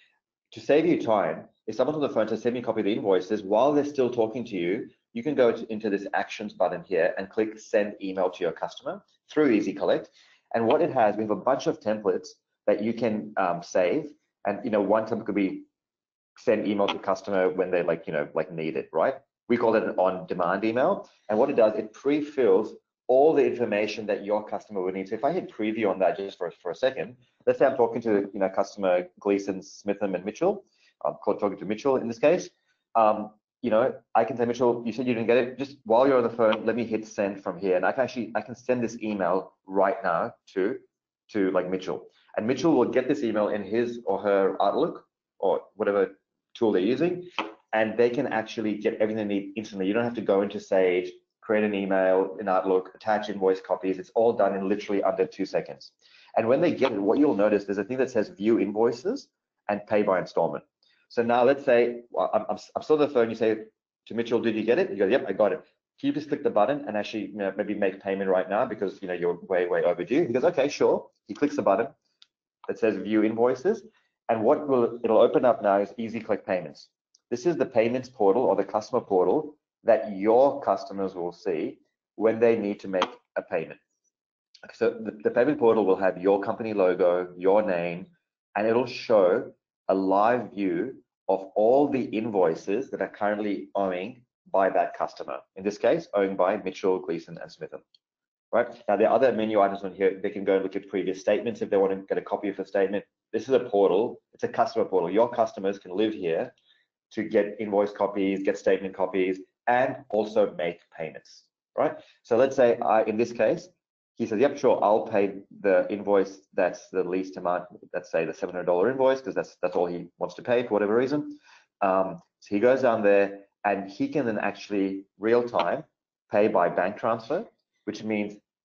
To save you time, if someone's on the phone to send me a copy of the invoices, while they're still talking to you, you can go to, into this actions button here and click send email to your customer through ezyCollect. And what it has, we have a bunch of templates that you can um, save. And you know, one template could be send email to customer when they like, you know, like need it, right? We call it an on-demand email. And what it does, it pre-fills all the information that your customer would need. So if I hit preview on that just for, for a second, let's say I'm talking to you know customer Gleason, Smitham, and Mitchell. I'm talking to Mitchell in this case. Um, you know, I can say, Mitchell, you said you didn't get it. Just while you're on the phone, let me hit send from here. And I can actually, I can send this email right now to, to like Mitchell. And Mitchell will get this email in his or her Outlook or whatever tool they're using. And they can actually get everything they need instantly. You don't have to go into Sage, create an email in Outlook, attach invoice copies. It's all done in literally under two seconds. And when they get it, what you'll notice, there's a thing that says view invoices and pay by installment. So now let's say well, I'm, I'm, still on the phone. You say to Mitchell, did you get it? You go, yep, I got it. Can you just click the button and actually you know, maybe make payment right now because you know you're way, way overdue? He goes, okay, sure. He clicks the button that says view invoices. And what will it'll open up now is ezyCollect Payments. This is the payments portal or the customer portal that your customers will see when they need to make a payment. So the, the payment portal will have your company logo, your name, and it'll show a live view of all the invoices that are currently owing by that customer. In this case, owned by Mitchell, Gleason, and Smitham. Right now, there are other menu items on here. They can go and look at previous statements if they want to get a copy of a statement. This is a portal. It's a customer portal. Your customers can live here to get invoice copies, get statement copies, and also make payments. Right. So let's say I, in this case, he says, yep, sure, I'll pay the invoice that's the least amount, let's say the $700 invoice, because that's that's all he wants to pay for whatever reason. Um, so he goes down there and he can then actually real time pay by bank transfer, which means